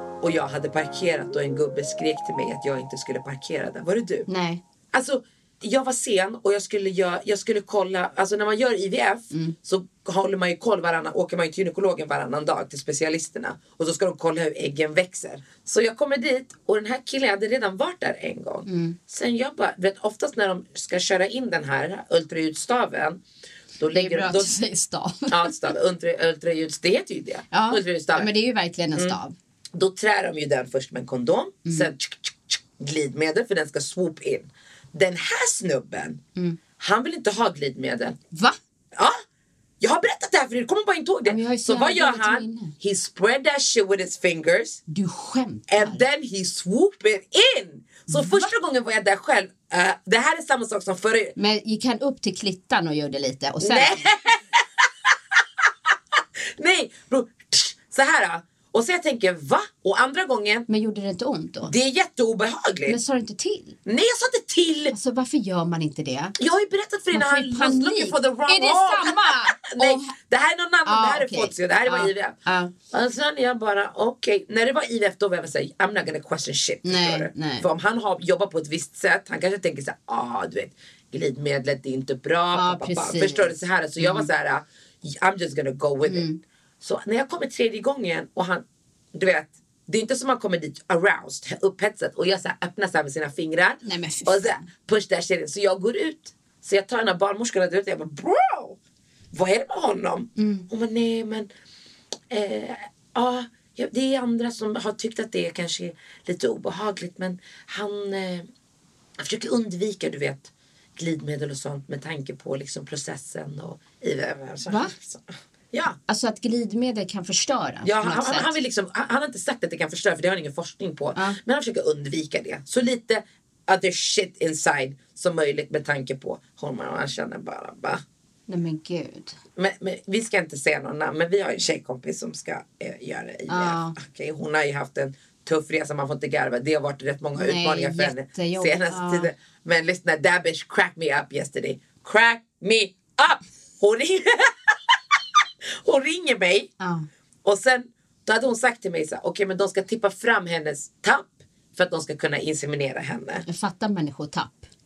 Och jag hade parkerat och en gubbe skrek till mig att jag inte skulle parkera där. Var det du? Nej. Alltså, jag var sen och jag skulle, göra, jag skulle kolla, alltså när man gör IVF så håller man ju koll varannan, åker man ju till gynekologen varannan dag till specialisterna. Och så ska de kolla hur äggen växer. Så jag kommer dit och den här killen hade redan varit där en gång. Sen jag bara, vet oftast när de ska köra in den här ultraljudsstaven. Då Det är lägger bra de, att då, du säger stav. ja, stav, ultra, ultraljuds, det heter ju det. Ja, ja, men det är ju verkligen Mm. en stav. Då trär de ju den först med en kondom. Mm. Sen tsk, tsk, tsk, glidmedel för den ska swoop in. Den här snubben. Han vill inte ha glidmedel. Va? Ja, jag har berättat det här för er, kommer bara inte ihåg det. så vad gör han? minne. He spread that shit with his fingers. Du skämtar? And then he swooped in. Så första gången var jag där själv. Eh, det här är samma sak som förra Men gick han upp till klittan och gjorde lite? Och sen... Nej. Nej, bro. Så här. då. Och så jag tänker va? Och andra gången, Men gjorde det inte ont då? det är jätteobehagligt. Men sa du inte till? Nej jag sa inte till. Alltså varför gör man inte det? Jag har ju berättat för dig när han panik. for the wrong Är det hole. samma? Nej, Åh. det här är någon annan. Ah, det här är okej. Fozio. Det här var Ah, IVF. ah. Och sen jag bara okej. När det var IVF då var jag såhär I'm not gonna question shit. Nej, nej. För om han har, jobbar på ett visst sätt. Han kanske tänker såhär ah du vet glidmedlet är inte bra. Ja, pa, pa, pa. precis. Mm. Förstår du? Så, här, så jag var så här ah, I'm just gonna go with it. Så när jag kommer tredje gången och han du vet det är inte som man kommer dit aroused, upphetsad och jag så här, öppnar så här med sina fingrar. Nej, men och så här, push that shit in. Så jag går ut. Så jag tar en av barnmorskorna där ute och jag bara bro! Vad är det med honom? Hon bara nej men eh, ja, det är andra som har tyckt att det är kanske lite obehagligt men han, eh, han försöker undvika du vet glidmedel och sånt med tanke på liksom processen och. Så- Va? så- Ja. Alltså att glidmedel kan förstöra Ja, han, han, han, vill liksom, han, han har inte sagt att det kan förstöra för det har han ingen forskning på. Ja. Men han försöker undvika det. Så lite other shit inside som möjligt med tanke på honom. Och han känner bara, bara Nej men gud. men, men, vi ska inte säga någon namn, men vi har en tjejkompis som ska eh, göra IVF. Ja. Okej, hon har ju haft en tuff resa, man får inte garva. Det har varit rätt många Nej, utmaningar för henne senaste Ja. tiden. Men lyssna, that bitch cracked me up yesterday. Crack me up! Hon ringer, hon ringer mig Ja. och sen då hade hon sagt till mig så här, okej men de ska tippa fram hennes tapp för att de ska kunna inseminera henne. Jag fattar människotapp.